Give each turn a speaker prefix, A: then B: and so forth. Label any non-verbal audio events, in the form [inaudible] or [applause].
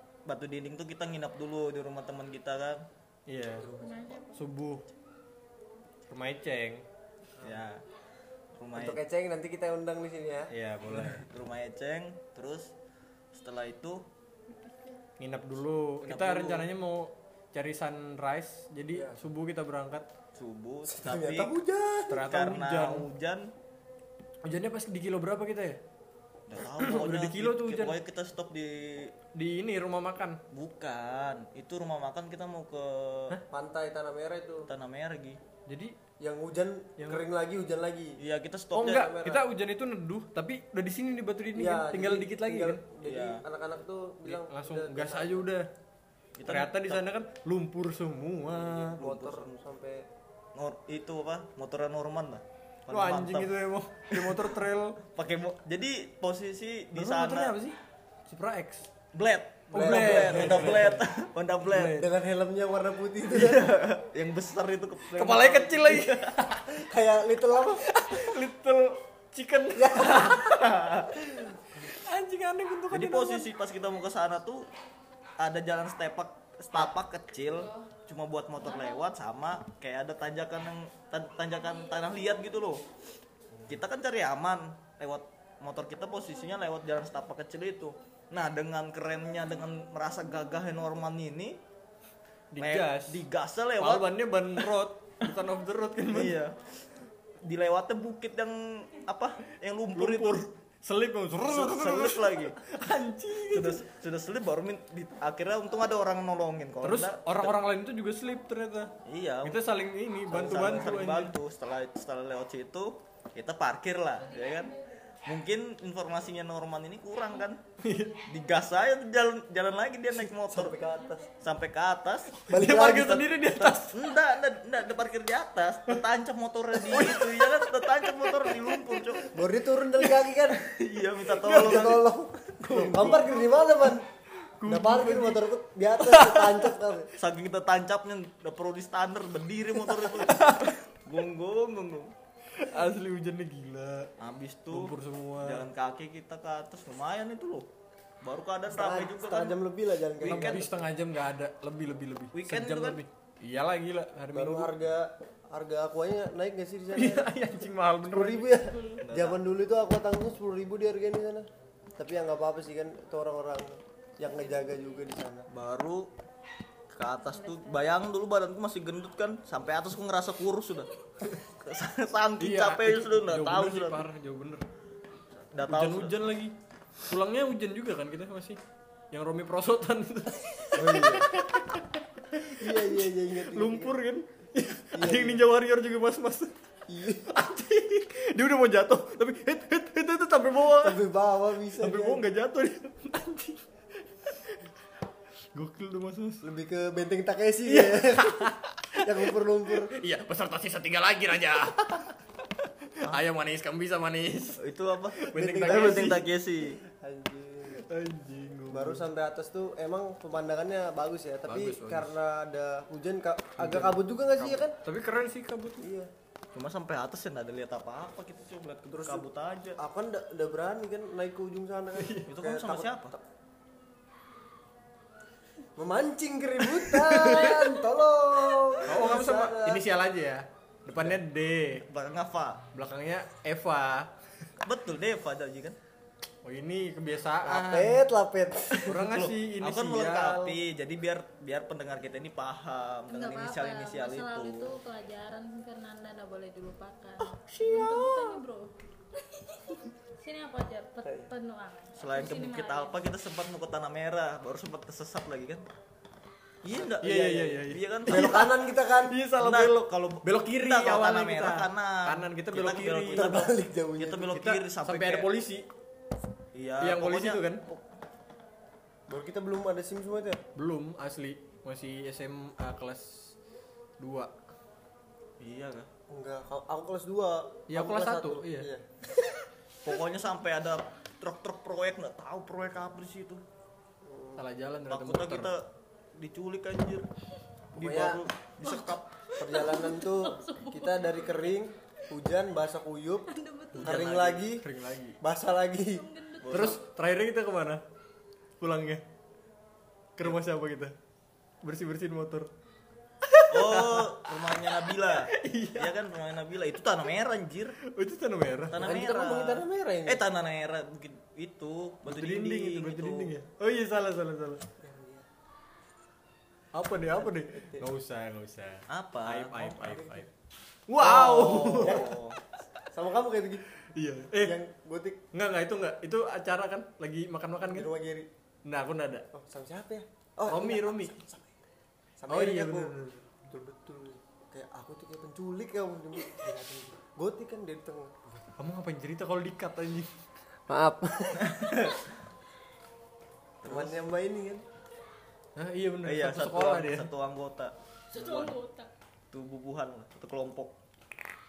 A: Batu Dinding tuh kita nginap dulu di rumah teman kita kan.
B: iya
C: Nanya,
B: subuh rumah ceng
A: Ya, rumah
D: untuk eceng nanti kita undang di sini ya
B: iya boleh
A: rumah Eceng. Terus setelah itu
B: nginap dulu
A: Nginap
B: kita
A: dulu.
B: rencananya mau cari sunrise jadi
D: Iya.
B: subuh kita berangkat [laughs]
A: subuh, tapi
D: ternyata hujan
B: ternyata
A: karena
B: hujan
A: hujan,
B: hujannya pas di kilo berapa kita ya
A: nggak tahu pokoknya
B: di kilo
A: ki-
B: tuh
A: ki-
B: hujan.
A: Pokoknya kita stop di
B: di ini rumah makan
A: bukan itu rumah makan kita mau ke
D: pantai tanah merah itu
A: Tanah Merah Gi.
B: jadi
D: yang hujan kering lagi hujan lagi
A: Iya kita
B: oh
A: stop
B: enggak kita hujan itu neduh tapi udah di sini di batu ini
A: Ya,
D: Iya,
B: kan? tinggal
D: jadi-
B: dikit lagi
D: tinggal-
B: kan
D: jadi
A: Iya.
D: anak-anak tuh bilang
B: langsung
D: udah,
B: gas aja udah
A: Kita- Iya.
B: ternyata di sana kan lumpur semua
D: motor sampai
A: Nor- itu apa motoran Norman lah
B: lu anjing itu emang di motor trail
A: pakai mo- jadi posisi di
B: Dulu motornya
A: sana
B: apa sih Supra X
A: blade
B: Oh,
A: Honda
B: Blade. [laughs]
A: Blade. Honda Blade Honda Blade
D: dengan helmnya warna putih itu
A: [laughs] yang besar itu ke
B: kepalanya kecil lagi
D: kayak little apa
B: little chicken anjing aneh bentukannya
A: jadi posisi pas kita mau ke sana tuh ada jalan stepak setapak kecil cuma buat motor lewat sama kayak ada tanjakan yang tan- tanjakan tanah liat gitu loh kita kan cari aman lewat motor kita posisinya lewat jalan setapak kecil itu nah dengan kerennya dengan merasa gagahnya Norman ini
B: Digas.
A: le- digasnya
B: Padahal
A: lewat
B: bannya ban road bukan off the road kan ban
A: iya dilewatnya bukit yang apa yang lumpur,
B: lumpur
A: itu
B: selip kan. yang
A: Se- selip lagi
B: anjing
A: sudah sudah selip baru min, di- akhirnya untung ada orang nolongin kalau
B: terus
A: enggak-
B: orang-orang lain itu juga selip ternyata
A: iya
B: kita saling ini
A: saling-
B: bantu-bantu
A: saling
B: anjing
A: bantu setelah setelah lewat situ kita parkir lah ya kan mungkin informasinya Norman ini kurang kan digas aja tuh jalan jalan lagi dia naik motor
D: sampai ke atas
A: sampai ke atas
B: dia
D: Balik
B: parkir
A: lagi.
B: sendiri di atas
A: [laughs] enggak enggak enggak dia parkir di atas tertancap motornya di itu ya kan tertancap motor di lumpur cok
D: baru dia turun dari kaki kan
A: iya minta tolong
D: Minta tolong kamu parkir di mana man udah parkir motorku di atas [laughs] tancap kan. kali
A: saking kita tancapnya udah perlu di standar berdiri motor itu gonggong gonggong
B: asli hujannya gila
A: habis tuh
B: Lumpur semua.
A: jalan kaki kita ke atas lumayan itu loh baru keadaan ramai
D: setengah
A: juga kan
D: setengah jam lebih lah jalan kaki
B: lebih setengah jam nggak ada lebih lebih lebih
A: Weekend
B: Sejam
A: itu kan?
B: lebih iyalah gila hari
D: baru
B: minggu
D: harga harga akuanya naik gak sih di sana
B: iya iya, anjing mahal bener
D: sepuluh ribu ya zaman dulu itu aku tanggung sepuluh ribu di harganya di sana tapi ya nggak apa-apa sih kan itu orang-orang yang ngejaga juga di sana
A: baru ke atas tuh bayang dulu badanku masih gendut kan sampai atas aku ngerasa kurus sudah [laughs] Saking capek sudah nggak
B: Iya, jauh
A: tahu
B: bener sih,
A: sudah.
B: parah jauh bener
A: Nggak tahu. sudah.
B: hujan-hujan lagi pulangnya hujan juga kan kita masih yang Romi prosotan itu
D: iya iya iya ingat ingat.
B: [laughs] lumpur kan anjing ninja warrior juga mas-mas Iya. anjing dia udah mau jatuh tapi hit hit hit itu sampai bawah
D: sampai bawah bisa
B: sampai
D: kan.
B: bawah nggak jatuh dia anjing gokil tuh mas-mas
D: lebih ke benteng Takeshi ya [laughs] yang lumpur-lumpur
B: iya peserta sisa tiga lagi [laughs] raja ayo manis kamu bisa manis
A: Itu apa?
B: Benteng
A: Eh, Benteng
B: Takeshi.
A: Takeshi.
D: anjir
B: anjing
D: baru sampai atas tuh emang pemandangannya bagus ya tapi
B: Bagus, bagus.
D: karena ada hujan ka- agak kabut juga nggak sih ya kan
B: tapi keren sih kabut
D: iya
A: Cuma sampai atas ya nggak ada lihat apa-apa kita cuma lihat kabut, kabut aja.
D: aku kan udah udah berani kan naik ke ujung sana kan
B: Iya.
A: Itu kamu sama siapa?
D: memancing
B: [laughs]
D: keributan tolong
B: oh kamu sama
D: Sarah.
B: inisial aja ya depannya D
A: Belakang apa?
B: belakangnya Eva
A: Betul Deva tadi kan.
B: oh ini kebiasaan
D: lapet lapet
B: kurang ngasih
A: Aku kan
B: inisial
A: melengkapi. Jadi biar biar pendengar kita ini paham
C: Nggak
A: dengan inisial-inisial
C: masa lalu
A: itu. Ah,
C: itu pelajaran Fernanda nggak boleh dilupakan. siap. Bukannya bro. [laughs] Sini aku ajar pe- penuangan.
A: Selain ke
C: Sini
A: Bukit
C: Malayan.
A: Alpa kita sempat mau ke Tanah Merah, baru sempat kesesat lagi kan. Iya enggak?
B: Iya, iya, iya, iya.
A: Iya kan?
D: belok kanan kita kan
B: iya salah
A: Nah,
B: belok
A: kalau
B: belok kiri
A: kita kalau
B: awalnya
A: tanah merah
B: kita.
A: kanan.
B: kanan kita belok
A: Kita
B: kiri
A: belok kiri.
D: terbalik jauhnya
A: Kita belok
B: Kita
A: kiri sampai,
B: sampai ada
A: kayak-
B: polisi
A: Iya,
B: yang polisi
A: pokoknya-
B: itu kan
D: baru kita belum ada sim semua tuh ya?
B: belum asli masih SMA kelas 2
A: Iya kan.
D: enggak kau- aku kelas 2
B: Iya, aku kelas satu, iya.
A: Pokoknya sampai ada truk-truk proyek nggak tahu proyek apa di situ.
B: salah jalan ternyata
A: Takutnya
B: muter.
A: kita diculik anjir. Di
D: Pokoknya-
A: baru disekap.
D: perjalanan tuh kita dari kering hujan basah kuyup
A: gitu.
D: kering lagi
B: kering lagi
D: basah lagi
B: terus terakhirnya kita kemana pulangnya ke rumah
A: Ya.
B: siapa kita bersih bersihin motor
A: Oh, rumahnya Nabila. Iya kan rumahnya Nabila. Itu tanah merah anjir.
B: oh, itu tanah merah
A: Tanah
D: Bukan
A: merah.
D: kita ngomongin tanah merah ini.
A: Eh tanah merah bukit itu batu, dinding,
B: itu batu
A: gitu.
B: dinding ya oh iya salah salah salah apa deh apa deh nggak usah nggak usah
A: Apa?
B: aib aib aib aib wow
A: Oh.
D: sama kamu kayak begitu
B: iya eh
D: yang gotik
B: nggak nggak itu nggak itu acara kan lagi makan makan
D: di
B: kan
D: rumah Giri
B: nah aku nggak ada
D: oh sama siapa ya
B: Romi
A: Oh,
D: iya.
B: Romi
D: sama
B: Oh,
D: Erik
B: iya,
D: aku
B: bener, bener.
D: betul betul kayak aku tuh kayak penculik ya Om. gotik kan dari tengah
B: kamu ngapain cerita kalau dikat anjing
D: maaf [laughs] temannya mbak ini kan
B: Hah, iya benar
A: Eh, iya,
B: satu
A: satu,
B: sekolah
A: ang-
B: dia
A: satu anggota.
C: Satu anggota.
A: Satu bubuhan, lah, satu kelompok.